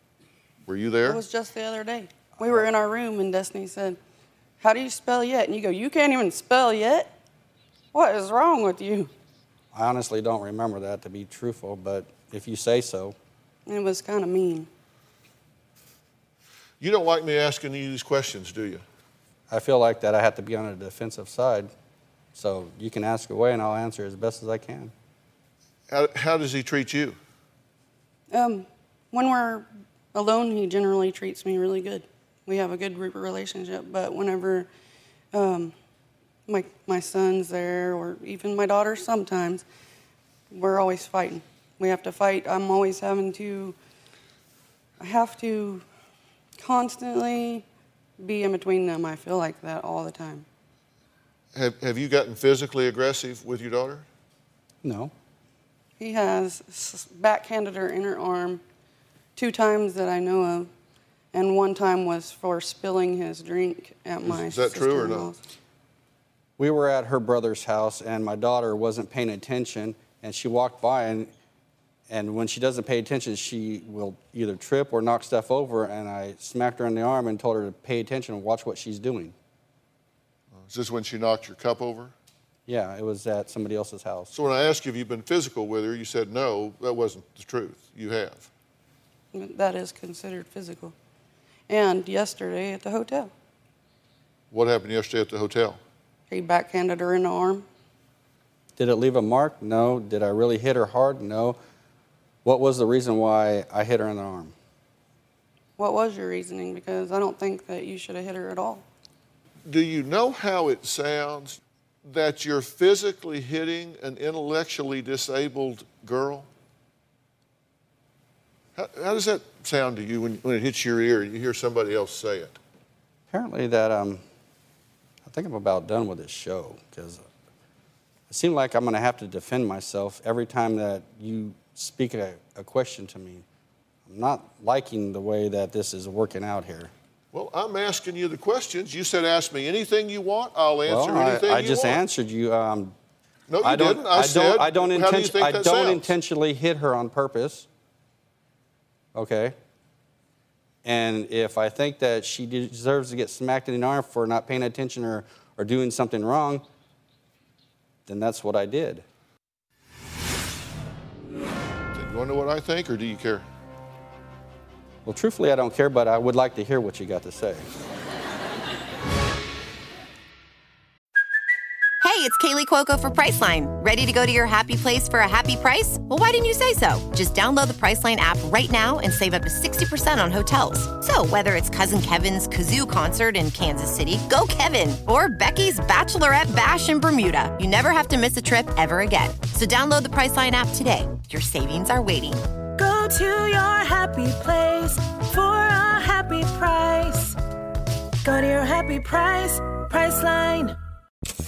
Were you there? It was just the other day. We were in our room, and Destiny said, How do you spell yet? And you go, You can't even spell yet? What is wrong with you? I honestly don't remember that to be truthful, but if you say so. It was kind of mean. You don't like me asking you these questions, do you? I feel like that I have to be on the defensive side. So you can ask away and I'll answer as best as I can. How, how does he treat you? Um, when we're alone, he generally treats me really good. We have a good relationship, but whenever um, my, my son's there, or even my daughter sometimes, we're always fighting. We have to fight. I'm always having to, I have to constantly be in between them. I feel like that all the time. Have, have you gotten physically aggressive with your daughter? No. He has backhanded her in her arm two times that I know of, and one time was for spilling his drink at my is that true or sister-in-law's. We were at her brother's house and my daughter wasn't paying attention and she walked by and and when she doesn't pay attention, she will either trip or knock stuff over. And I smacked her on the arm and told her to pay attention and watch what she's doing. Uh, is this when she knocked your cup over? Yeah, it was at somebody else's house. So when I asked you if you've been physical with her, you said no, that wasn't the truth. You have. That is considered physical. And yesterday at the hotel, What happened yesterday at the hotel? He backhanded her in the arm. Did it leave a mark? No. Did I really hit her hard? No. What was the reason why I hit her in the arm? What was your reasoning? Because I don't think that you should have hit her at all. Do you know how it sounds that you're physically hitting an intellectually disabled girl? How, how does that sound to you when, when it hits your ear and you hear somebody else say it? Apparently, that um, I think I'm about done with this show because it seems like I'm going to have to defend myself every time that you speak a, a question to me. I'm not liking the way that this is working out here. Well, I'm asking you the questions. You said ask me anything you want. I'll answer well, anything I, I you just answered you. Um, No, you I don't, didn't. I said, don't. I don't, how do you intention- think I don't sounds? intentionally hit her on purpose. Okay. And if I think that she deserves to get smacked in the arm for not paying attention or, or doing something wrong, then that's what I did. You want to know what I think, or do you care? Well, truthfully, I don't care, but I would like to hear what you got to say. It's Kaley Cuoco for Priceline. Ready to go to your happy place for a happy price? Well, why didn't you say so? Just download the Priceline app right now and save up to 60% on hotels. So, whether it's Cousin Kevin's Kazoo concert in Kansas City, go Kevin, or Becky's Bachelorette Bash in Bermuda, you never have to miss a trip ever again. So, download the Priceline app today. Your savings are waiting. Go to your happy place for a happy price. Go to your happy price, Priceline.